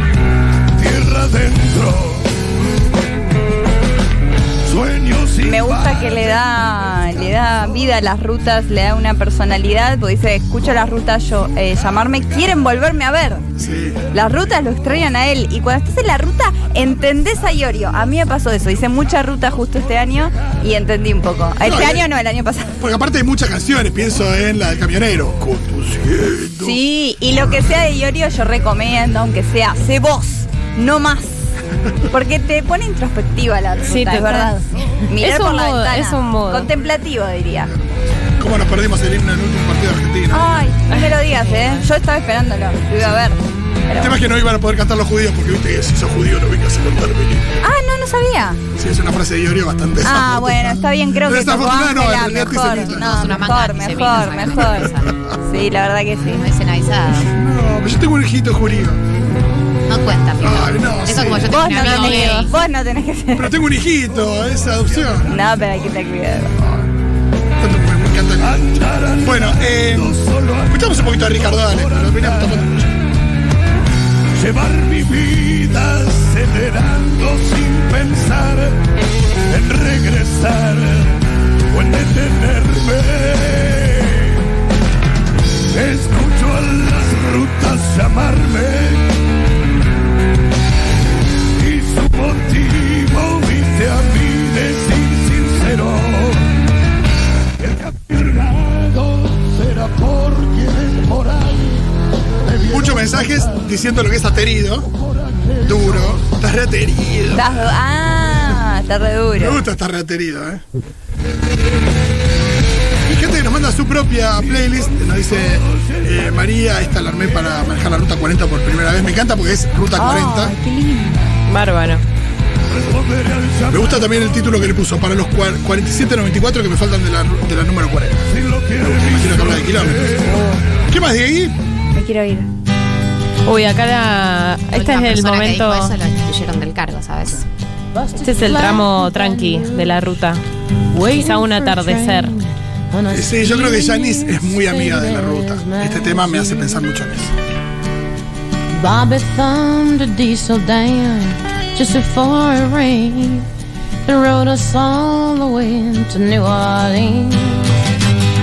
Tierra adentro. Sueños y Me gusta que le da, le da vida a las rutas, le da una personalidad, porque dice, escucho las rutas yo eh, llamarme, quieren volverme a ver. Sí. Las rutas lo extrañan a él. Y cuando estás en la ruta, entendés a Iorio. A mí me pasó eso. Hice mucha ruta justo este año y entendí un poco. Este eh. año no, el año pasado. Porque aparte hay muchas canciones, pienso en la del camionero. Conduciendo. Sí, y lo que sea de Iorio yo recomiendo, aunque sea, sé vos, no más. Porque te pone introspectiva la ruta, Sí, es total. verdad. Mirar Es un por la modo, ventana. es un modo. Contemplativo, diría. ¿Cómo nos perdimos el himno en el último partido de Argentina? Ay, no me lo digas, ¿eh? Yo estaba esperándolo, lo iba a ver. El pero- tema es que no iban a poder cantar los judíos porque viste que si sos judío no vengas a cantar mi himno. Ah, no, no sabía. Sí, es una frase de Iorio bastante Ah, desafortunada. bueno, está bien, creo que tocó Desafortunada no, Ángela, en realidad mejor. antisemita. No, Es una manga mejor, antisemita, mejor, esa mejor. Sí, la verdad que sí. No dicen avisado. No, pero yo tengo un hijito judío. No cuenta, Fito. Ay, no, Eso sí. como yo tengo Vos un no amigo tenés que, gay. vos no tenés que ser. Pero tengo un hijito, es adopción. No, pero hay que tener cuidado. Tanto que me encanta. Bueno, eh, escuchamos un poquito a Ricardo Dale, pero opinamos tampoco mucho. llevar mi vida acelerando sin pensar en regresar o en detenerme. Escucho a las rutas llamarme y su motivo dice a mí decir sincero. El capturado será porque es por ahí. Muchos mensajes diciendo lo que es aterido. Duro. Estás reaterido. Estás- Ah, está re Me duro. gusta estar reaterido, ¿eh? Y gente que nos manda su propia playlist. Nos dice eh, María, esta la armé para manejar la ruta 40 por primera vez. Me encanta porque es ruta 40. Ay, qué lindo. Bárbaro. Volveré al llamar. Me gusta también el título que le puso para los cua- 4794 que me faltan de la, ru- de la número 40. Si lo quiero Me imagino que habla de kilómetros. ¿Qué más, Diego? Me quiero ir. Uy, acá la... Este La es el persona que dijo momento... Eso lo instituyeron del cargo, ¿sabes? Este es el tramo tranqui de la ruta. Quizá un atardecer. Eh, Sí, yo creo que Janis es muy amiga de la ruta. Este tema me hace pensar mucho en eso. Bobby thumbed a diesel down just before it rained and rode us all the way to New Orleans.